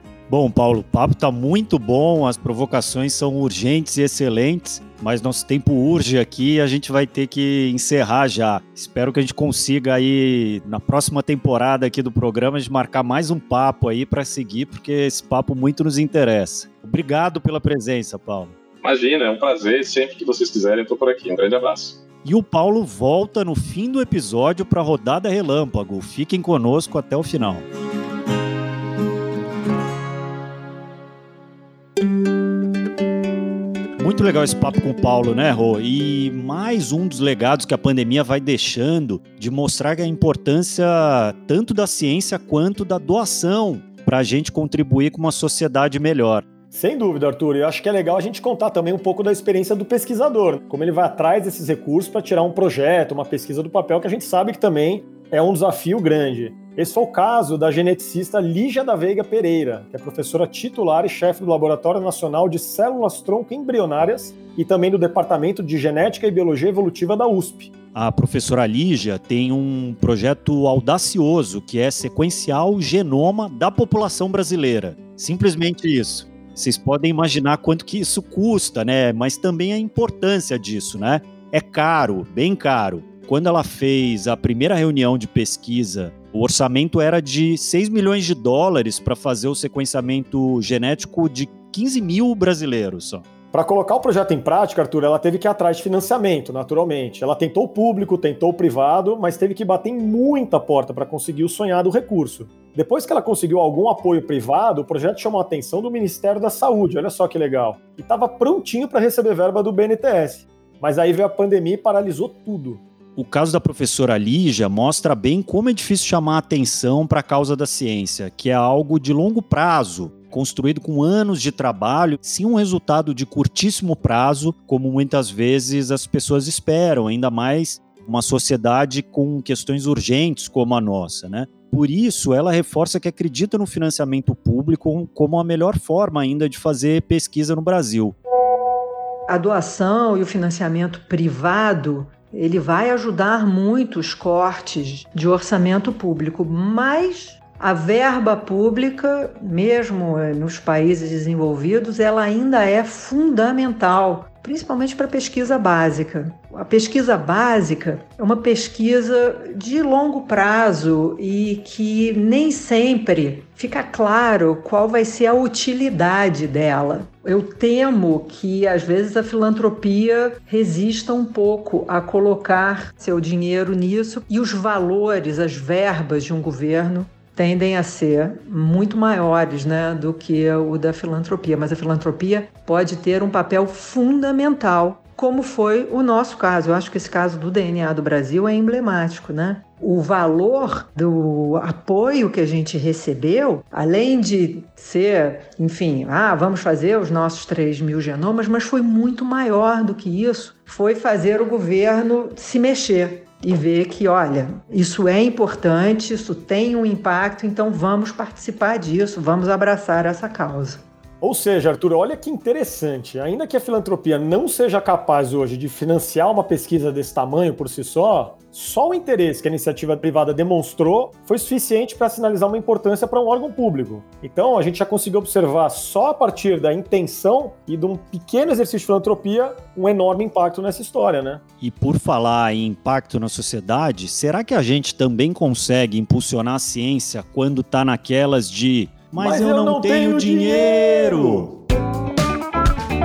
Bom, Paulo, o papo está muito bom, as provocações são urgentes e excelentes, mas nosso tempo urge aqui e a gente vai ter que encerrar já. Espero que a gente consiga aí, na próxima temporada aqui do programa, gente marcar mais um papo aí para seguir, porque esse papo muito nos interessa. Obrigado pela presença, Paulo. Imagina, é um prazer. Sempre que vocês quiserem, estou por aqui. Um grande abraço. E o Paulo volta no fim do episódio para a rodada relâmpago. Fiquem conosco até o final. Muito legal esse papo com o Paulo, né, Rô? E mais um dos legados que a pandemia vai deixando de mostrar a importância tanto da ciência quanto da doação para a gente contribuir com uma sociedade melhor. Sem dúvida, Arthur. Eu acho que é legal a gente contar também um pouco da experiência do pesquisador, como ele vai atrás desses recursos para tirar um projeto, uma pesquisa do papel, que a gente sabe que também é um desafio grande. Esse foi o caso da geneticista Lígia da Veiga Pereira, que é professora titular e chefe do Laboratório Nacional de Células Tronco Embrionárias e também do Departamento de Genética e Biologia Evolutiva da USP. A professora Lígia tem um projeto audacioso que é sequenciar o genoma da população brasileira. Simplesmente isso. Vocês podem imaginar quanto que isso custa, né? Mas também a importância disso, né? É caro, bem caro. Quando ela fez a primeira reunião de pesquisa o orçamento era de 6 milhões de dólares para fazer o sequenciamento genético de 15 mil brasileiros só. Para colocar o projeto em prática, Arthur, ela teve que ir atrás de financiamento, naturalmente. Ela tentou o público, tentou o privado, mas teve que bater em muita porta para conseguir o sonhado recurso. Depois que ela conseguiu algum apoio privado, o projeto chamou a atenção do Ministério da Saúde, olha só que legal. E estava prontinho para receber verba do BNTS. Mas aí veio a pandemia e paralisou tudo. O caso da professora Lígia mostra bem como é difícil chamar a atenção para a causa da ciência, que é algo de longo prazo, construído com anos de trabalho, sim um resultado de curtíssimo prazo, como muitas vezes as pessoas esperam, ainda mais uma sociedade com questões urgentes como a nossa, né? Por isso, ela reforça que acredita no financiamento público como a melhor forma ainda de fazer pesquisa no Brasil. A doação e o financiamento privado ele vai ajudar muito os cortes de orçamento público, mas A verba pública, mesmo eh, nos países desenvolvidos, ela ainda é fundamental, principalmente para pesquisa básica. A pesquisa básica é uma pesquisa de longo prazo e que nem sempre fica claro qual vai ser a utilidade dela. Eu temo que às vezes a filantropia resista um pouco a colocar seu dinheiro nisso e os valores, as verbas de um governo tendem a ser muito maiores né, do que o da filantropia, mas a filantropia pode ter um papel fundamental, como foi o nosso caso. Eu acho que esse caso do DNA do Brasil é emblemático, né? O valor do apoio que a gente recebeu, além de ser, enfim, ah, vamos fazer os nossos 3 mil genomas, mas foi muito maior do que isso. Foi fazer o governo se mexer e ver que, olha, isso é importante, isso tem um impacto, então vamos participar disso, vamos abraçar essa causa. Ou seja, Arthur, olha que interessante. Ainda que a filantropia não seja capaz hoje de financiar uma pesquisa desse tamanho por si só, só o interesse que a iniciativa privada demonstrou foi suficiente para sinalizar uma importância para um órgão público. Então, a gente já conseguiu observar só a partir da intenção e de um pequeno exercício de filantropia um enorme impacto nessa história, né? E por falar em impacto na sociedade, será que a gente também consegue impulsionar a ciência quando está naquelas de mas, mas eu, eu, não, não tenho, tenho, dinheiro. dinheiro.